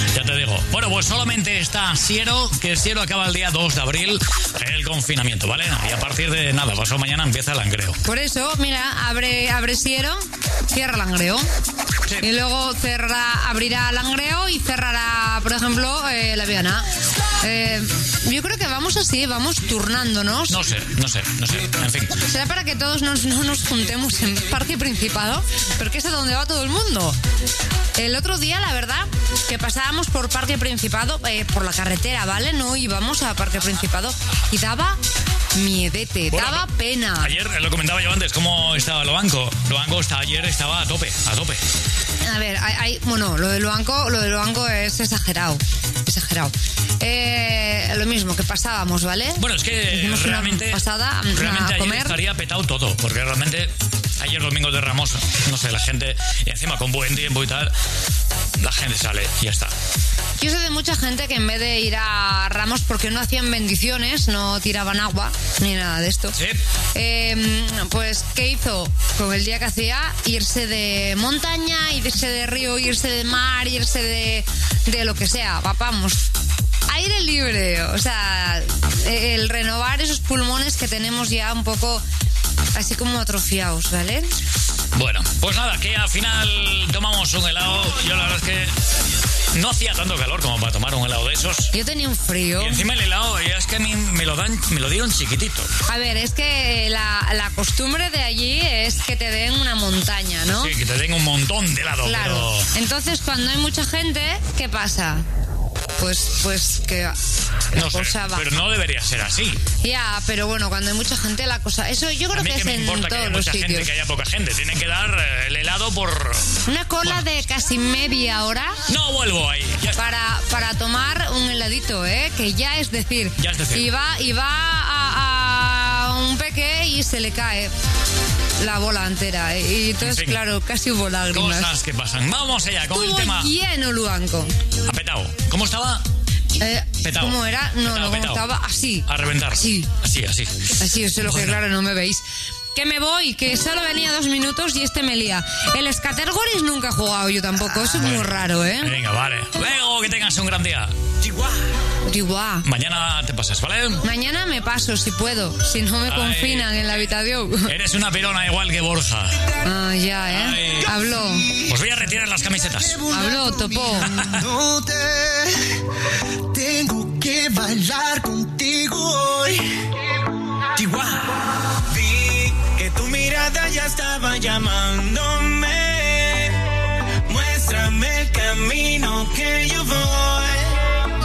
Ya te digo. Bueno, pues solamente está Siero, que Siero acaba el día 2 de abril, el confinamiento, ¿vale? Y a partir de nada, pasado mañana empieza el langreo. Por eso, mira, abre, abre Siero, cierra Langreo. Sí. Y luego cerrará, abrirá Langreo y cerrará, por ejemplo, eh, la Viana. Eh, yo creo que vamos así, vamos turnándonos. No sé, no sé, no sé. En fin. Será para que todos nos, no nos juntemos en Parque Principado, porque es a donde va todo el mundo. El otro día, la verdad, que pasábamos por Parque Principado, eh, por la carretera, ¿vale? No íbamos a Parque Principado y daba miedete, Bueno, daba pena. Ayer eh, lo comentaba yo antes, cómo estaba lo banco. Lo banco está, ayer estaba a tope, a tope. A ver, hay, hay- bueno, lo del banco, lo del banco es exagerado, exagerado. Eh, lo mismo que pasábamos, ¿vale? Bueno, es que Hicimos una realmente, pasada realmente a ayer comer. estaría petado todo, porque realmente ayer domingo de Ramos, no sé, la gente, y encima con buen tiempo y tal, la gente sale y ya está. Yo sé de mucha gente que en vez de ir a Ramos porque no hacían bendiciones, no tiraban agua ni nada de esto. Sí. Eh, pues, ¿qué hizo con el día que hacía? Irse de montaña, irse de río, irse de mar, irse de, de lo que sea. Va- Vamos. Aire libre. O sea, el renovar esos pulmones que tenemos ya un poco así como atrofiados, ¿vale? Bueno, pues nada, que al final tomamos un helado. Yo la verdad es que no hacía tanto calor como para tomar un helado de esos. Yo tenía un frío. Y encima el helado, ya es que a mí me lo dan, me lo dieron chiquitito. A ver, es que la, la costumbre de allí es que te den una montaña, ¿no? Sí, que te den un montón de helado, Claro. pero. Entonces, cuando hay mucha gente, ¿qué pasa? Pues, pues que la No sé, cosa va. pero no debería ser así. Ya, pero bueno, cuando hay mucha gente, la cosa. Eso yo A creo mí que que es en que todos haya los mucha gente, sitios. que haya poca gente. Tienen que dar eh, el helado por... Una cola de casi media hora No vuelvo ahí. Ya para, para tomar un heladito, ¿eh? Que ya es decir. Ya es decir. Y va, y va a, a un peque y se le cae la bola entera. ¿eh? Y entonces, En fin. claro, casi hubo lágrimas. Cosas que pasan. Vamos allá con el tema lleno Luanco. Apetado. ¿Cómo estaba? Eh, Petao. ¿Cómo era? No, Petao, no, ¿cómo petao. estaba? Así. A reventar. Así. Así, así. Así, eso es lo que Bueno. claro no me veis. Que me voy, que solo venía dos minutos y este me lía. El Scattergories nunca he jugado yo tampoco, eso es muy raro, ¿eh? Venga, vale. Luego que tengas un gran día. Igual. Mañana te pasas, ¿vale? Mañana me paso si puedo, si no me Ay. confinan en la habitación. Eres una pirona igual que Borja. Ah, ya, ¿eh? Ay. Habló, Os voy a retirar las camisetas. habló, topó. No te tengo que bailar contigo hoy. Vi que tu mirada ya estaba llamándome. Muéstrame el camino que yo voy.